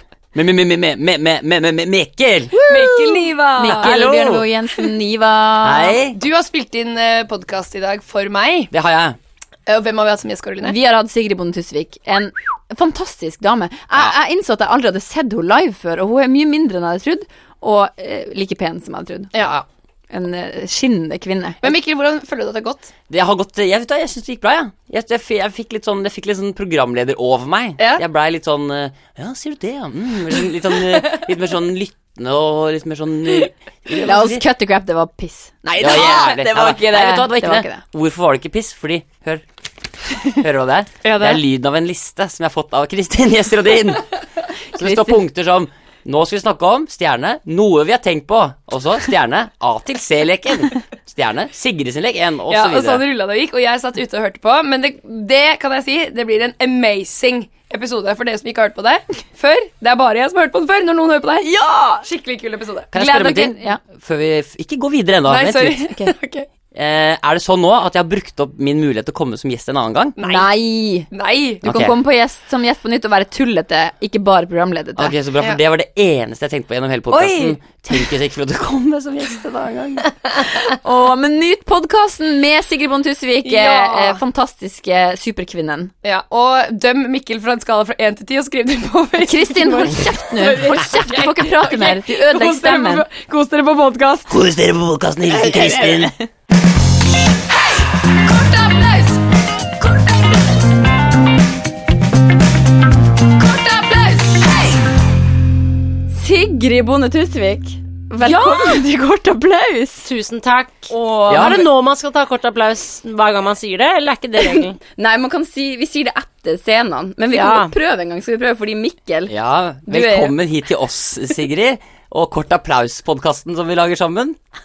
Me-me-me-me-me-me-me-Mikkel! Mikkel Niva. Mikkel Hallo. Bjørnbo Jensen Niva. Hei! Du har spilt inn podkast i dag for meg. Det har jeg. Og hvem har vi hatt som gjest, Karoline? Vi har hatt Sigrid Bonde Tusvik. En fantastisk dame. Jeg, jeg innså at jeg aldri hadde sett henne live før, og hun er mye mindre enn jeg hadde trodd. Og eh, like pen som jeg hadde trodd. Ja. En eh, skinnende kvinne. Men Mikkel, hvordan føler du at det har gått? Det har gått, jeg vet du hva, jeg syns det gikk bra, jeg. Jeg, jeg, f- jeg fikk litt sånn, jeg fikk litt sånn programleder over meg. Ja. Jeg blei litt sånn eh, Ja, sier du det, ja? Mm, litt, sånn, litt, sånn, eh, litt mer sånn lyttende og litt mer sånn eh, La oss cut the crap, det var piss. Nei Ja, da, jævlig. det Ja, var da. ikke det. Nei, vet du hva, det var ikke det. ikke det. Hvorfor var det ikke piss? Fordi, hør Hører du hva det er? Ja, det det er. er lyden av en liste som jeg har fått av Kristin Gjesrodin. Så det står punkter som Nå skal vi snakke om stjerne, noe vi har tenkt på. Og så stjerne A til C-leken. Stjerne Sigrid sin lek 1, og Ja, så og sånn videre. rulla det og gikk, og jeg satt ute og hørte på. Men det, det kan jeg si, det blir en amazing episode for dere som ikke har hørt på det før. Det er bare jeg som har hørt på den før. Når noen hører på det, ja! Skikkelig kul episode. Kan jeg Gleder spørre om en dere- ting? ja. Før vi f- Ikke gå videre ennå. Nei, vent sorry. litt. Ok. Ok. Eh, er det sånn nå at jeg har brukt opp min mulighet til å komme som gjest en annen gang? Nei. Nei. Nei. Du Ok. kan komme på gjest, som gjest på nytt og være tullete, ikke bare programledete. Ok, så bra, for Ja. Det var det eneste jeg tenkte på gjennom hele podkasten. Tenk hvis jeg ikke får lov til å komme som gjest en annen gang. Å, men nyt podkasten med Sigrid Bonde Tusvik, eh, Ja. eh, fantastiske superkvinnen. Ja, og døm Mikkel fra en skala fra 1 til 10 og skriv det på Facebook. Kristin, hold kjeft nå! Hold kjeft, du får ikke prate mer. Du ødelegger Kos dere stemmen. på- Kos dere på podkast. Kos dere på podkasten. Hilsen Kristin. Sigrid Bonde Tusvik, velkommen til Kort applaus! Tusen takk. Ja, er det men- nå man skal ta kort applaus hver gang man sier det, eller er ikke det regelen? Nei, man kan si, vi sier det etter scenene, men vi kan Ja. godt prøve en gang. Skal vi prøve fordi Mikkel Ja, er jo- velkommen hit til oss, Sigrid. Og Kort applaus-podkasten som vi lager sammen.